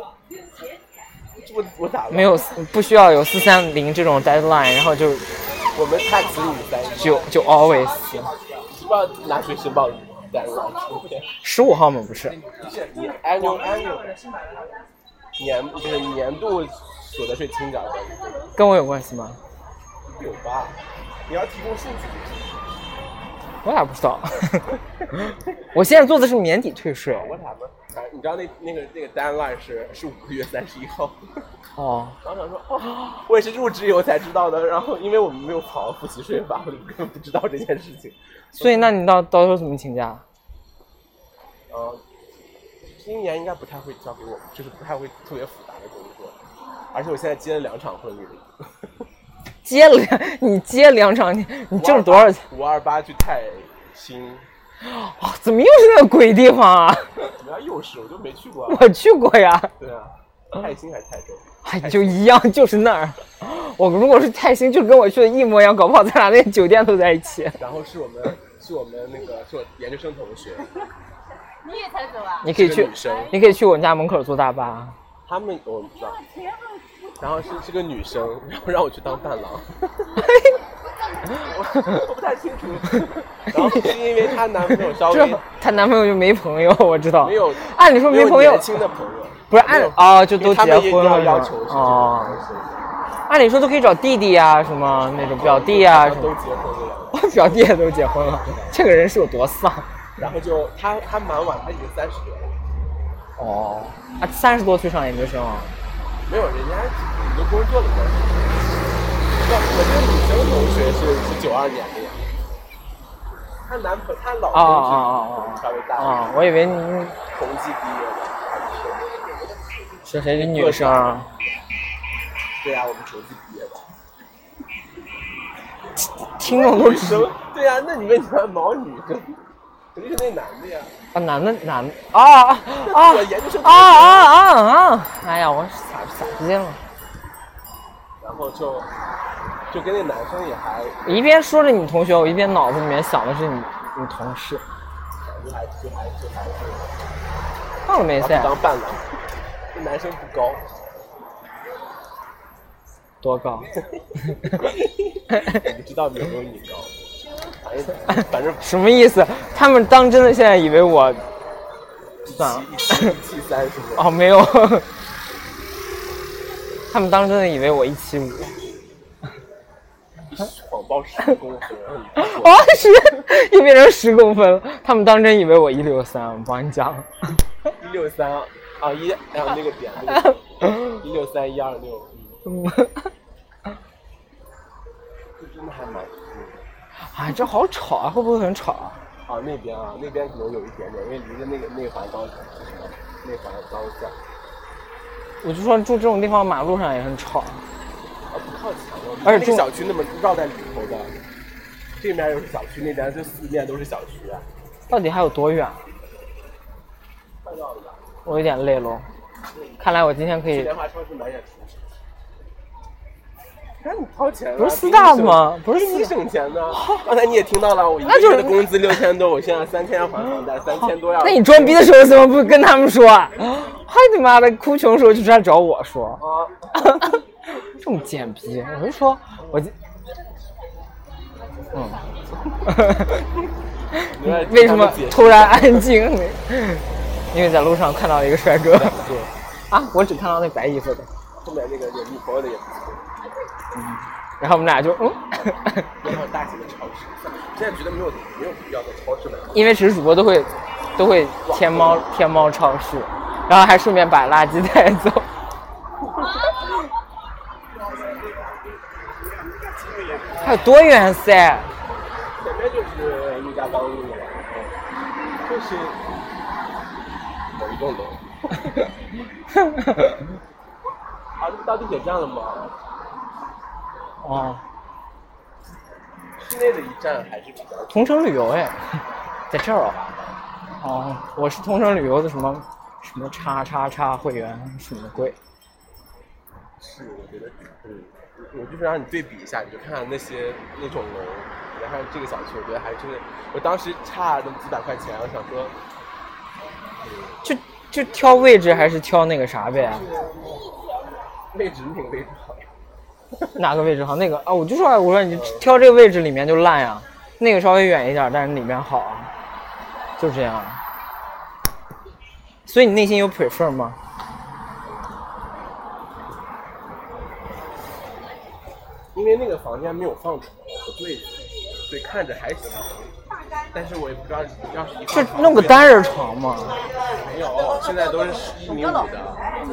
这我我咋了？没有不需要有四三零这种 deadline，然后就我们看子女单身，就就 always。知道拿学生报单了，出去。十五号吗？不是，不是你 annual annual 年就是年度所得税清缴的跟我有关系吗？有吧？你要提供数据，我咋不知道？ 我现在做的是年底退税。我咋了？哎，你知道那那个那个 deadline 是是五个月三十一号。哦，然后想说，哦，我也是入职以后才知道的。然后因为我们没有考复习税法，我就根本不知道这件事情。所以那你到到时候怎么请假？呃，今年应该不太会交给我，就是不太会特别复杂的工作，而且我现在接了两场 婚礼了，接了两， 你接两场，你你挣了多少钱？五二八去泰兴，哦，怎么又是那个鬼地方啊？ 怎么样又是我就没去过、啊，我去过呀，对啊，泰兴还是泰州？哎，就一样，就是那儿。我如果是泰兴，就跟我去的一模一样，搞不好咱俩那酒店都在一起。然后是我们是我们那个是我研究生同学，你也才走啊？你可以是个去女，生，你可以去我家门口坐大巴。他们我不知道，然后是是个女生，然后让我去当伴 郎， 我我不太清楚，然后是因为她男朋友稍 这微她男朋友就没朋友， 我知道。没有，啊按理说没朋友年轻的朋友。不是按没有哦，就因都为他结们也婚要了要是求吧是这哦种，方式按理说都可以找弟弟呀、什么那种表弟呀、然什后么啊的。都结婚了，我表弟也都结婚了，这个人是有多丧然后就他他蛮晚，他已经三十多了，哦！啊，三十多岁上研究生啊，没有人家已经工作了嘛。那我这个女生同学是是九二年的呀，她男朋她老哦哦公哦是稍微哦大一哦，我以为你点，同济毕业的。是谁是女生啊？对呀、我们同济毕业的。哦听众都女是生，对呀、那你们你们毛女生，肯定是那男的呀。啊，男的男的啊啊啊我研究生啊啊啊啊！哎呀，我傻傻不见了，然后就就跟那男生也还我一边说着你同学，我一边脑子里面想的是你你同事，就还就还就还是。放了没然后事就，当伴郎。这男生不高，多高？我不知道有没有你高，反正反正什么意思？他们当真的现在以为我算了一期一期三是不是？哦，没有， 他们当时真的以为我一七五，谎报十公分，然后你告诉我哦，是又变成十公分了。他们当真以为我一六三，我帮你讲， 一六三啊一，还有那个点，那个一六三一二六，嗯，嗯这真的还蛮嗯哎，这好吵啊，会不会很吵啊？啊那边啊那边可能有一点点，因为离着那个内环高内环高架我就说住这种地方，马路上也很吵。啊不靠墙了，而且那个中小区那么绕在里头的，这面又是小区，那边就四面都是小区，啊到底还有多远？快到了吧？我有点累喽。看来我今天可去以莲花超市买点厨师。那你掏钱了不是四大吗给不是你省给你四省钱呢。刚才你也听到了，我一个那就是月的工资六千多，我现在三千要还房贷，三千多要。那你装逼的时候怎么不跟他们说啊？ 嗨你妈的，哭穷的时候就是来找我说，啊？ 这种贱逼！我就说，我今，你要嗯，听 为他什们么解释突然安静？因为在路上看到了一个帅哥对，啊，我只看到那白衣服的，后面那个有女朋友的也不错。然后我们俩就嗯， 然后大型的超市，现在觉得没有没有必要在超市买。因为其实主播都会都会天猫天猫超市，然后还顺便把垃圾带走。 还有多远噻？前面就是陆家浜路了，嗯就是某一栋楼。 啊，这不到地铁站了吗？ 哦，室内的一站还是比较同城旅游哎，在这儿哦。哦，我是同城旅游的什么什么叉叉叉会员什么鬼？是，我觉得，嗯，我我就是让你对比一下，你就看看那些那种楼，然后这个小区，我觉得还真的，我当时差那么几百块钱，我想说，就就挑位置还是挑那个啥呗？位置那个位置好呀，哪个位置好？那个啊，我就说，哎我说你挑这个位置里面就烂呀、那个稍微远一点，但是里面好啊，就这样。所以你内心有 prefer 吗？因为那个房间没有放床和柜子，所以看着还行，但是我也不知道要是一就放床弄个柜子单人床嘛。没有，现在都是一米五的，